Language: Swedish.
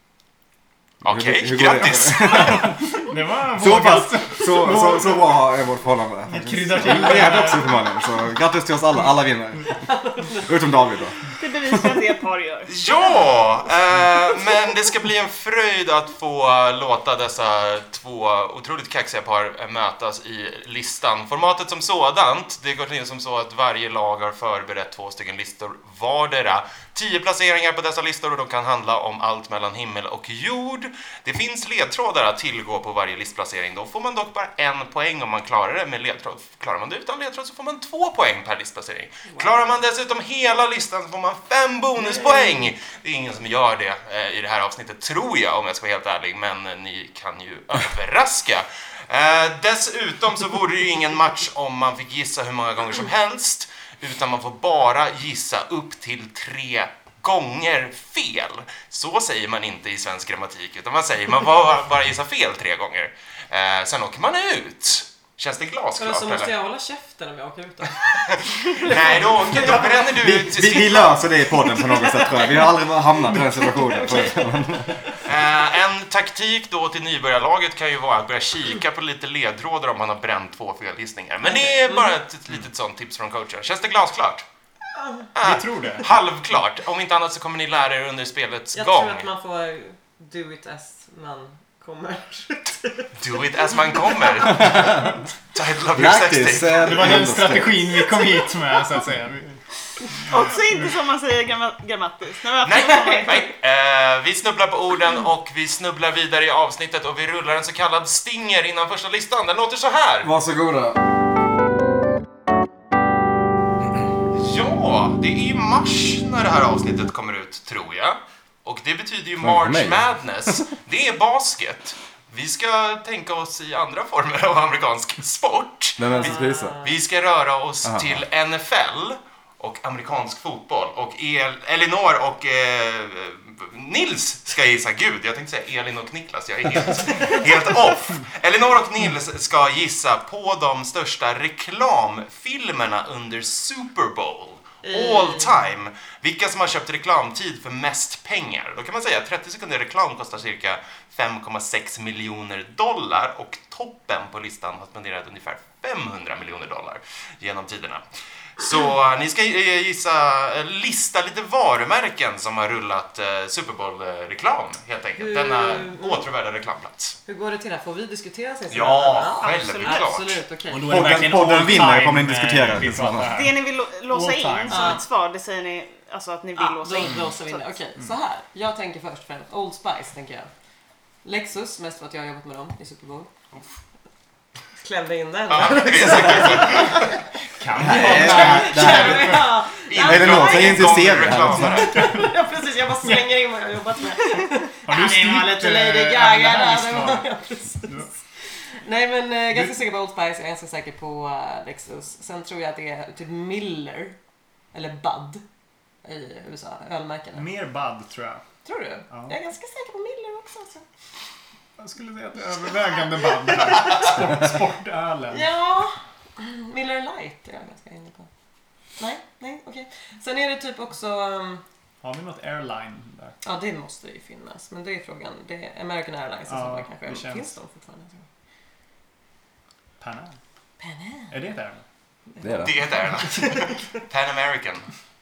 Okej, hur går det? grattis! Det var Så vågat. Mm. pass, så, så, så bra är vårt förhållande. Ni kryddar till. Det är det också uppenbarligen. Så grattis till oss alla. Alla vinner. Utom David då. det bevisar att det par gör. Ja, eh, men det ska bli en fröjd att få låta dessa två otroligt kaxiga par eh, mötas i listan. Formatet som sådant, det går till som så att varje lag har förberett två stycken listor vardera. Tio placeringar på dessa listor och de kan handla om allt mellan himmel och jord. Det finns ledtrådar att tillgå på varje listplacering. Då får man dock bara en poäng om man klarar det med ledtråd. Klarar man det utan ledtråd så får man två poäng per listplacering. Klarar man dessutom hela listan så får man fem bonuspoäng. Det är ingen som gör det eh, i det här avsnittet tror jag om jag ska vara helt ärlig, men eh, ni kan ju överraska. Eh, dessutom så vore det ju ingen match om man fick gissa hur många gånger som helst. utan man får bara gissa upp till tre gånger fel. Så säger man inte i svensk grammatik, utan man säger man bara, bara gissar fel tre gånger. Eh, sen åker man ut. Känns det Eller glasklart? så Alltså, måste eller? jag hålla käften om jag åker ut då. Nej, då, åker, då bränner du Vi, ut vi, vi sitt- löser det i podden på något sätt tror jag. Vi har aldrig hamnat i den situationen. Eh, en taktik då till nybörjarlaget kan ju vara att börja kika på lite ledtrådar om man har bränt två felgissningar. Men det är Mm. bara ett litet sånt tips från coachen. Känns det glasklart? Vi tror det. Halvklart. Om inte annat så kommer ni lära er under spelets Jag gång. tror att man får do it as man kommer. Do it as man kommer. Title of your Grattis! sextape. eh, Det var den Anders. strategin vi kom hit med så att säga. Också inte som man säger gramma- grammatiskt. Nej, men Nej, vad fan. nej. Eh, vi snubblar på orden och vi snubblar vidare i avsnittet och vi rullar en så kallad stinger innan första listan. Den låter så här. Varsågoda. Ja, det är i mars när det här avsnittet kommer ut, tror jag. Och det betyder ju för March mig. Madness. Det är basket. Vi ska tänka oss i andra former av amerikansk sport. Vem är det som ska gissa? Vi ska röra oss Aha. till NFL och amerikansk fotboll. Och El Elinor och eh, Nils ska gissa. Gud, jag tänkte säga Elin och Niklas. Jag är helt, helt off. Elinor och Nils ska gissa på de största reklamfilmerna under Super Bowl. All time. Vilka som har köpt reklamtid för mest pengar. Då kan man säga att 30 sekunder reklam kostar cirka 5,6 miljoner dollar och toppen på listan har spenderat ungefär 500 miljoner dollar genom tiderna. Så eh, ni ska eh, gissa, eh, lista lite varumärken som har rullat eh, Super Bowl-reklam helt enkelt. Denna Mm. åtråvärda reklamplats. Hur går det till? här? Får vi diskutera sen? Ja, absolut. självklart. Absolut, okej. Och då Podden- verkligen podden all vinner, time, kommer inte diskutera eh, vi det, pratar liksom. här. Det ni vill lo- låsa All time. in som Ja. ett svar, det säger ni alltså att ni vill Ja, låsa då in. blåser vi in Mm. det. Okej, så här. Jag tänker först och främst Old Spice, tänker jag. Lexus, mest för att jag har jobbat med dem i Super Bowl. Klämde in den. Ja, det är säkert Kan Nej, det här- Ja, Elinor, en säg inte gång ser det reklam här. här. ja, precis. Jag bara slänger in vad jag har jobbat med. Har du det var styrt, lite eh, Lady alla Gaga här där. Det listorna? var, ja, precis. Nej men eh, ganska säker på Old Spice, jag är ganska säker på eh, Lexus. Sen tror jag att det är typ Miller, eller Bud, i USA, ölmärkena. Mer bad tror jag. Tror du? Ja. Jag är ganska säker på Miller också. alltså. Så. Jag skulle säga att det är övervägande bad. Sport, sportölen. Ja, Miller Light är jag ganska inne på. Nej, nej, okej. Sen är det typ också, um, Har vi något airline där? ja det måste ju finnas, men det är frågan. Det är American Airlines Ja, ja, som det kanske. känns- Finns de fortfarande? Pan Am. Är det där? Det är det. Det är det. Pan American,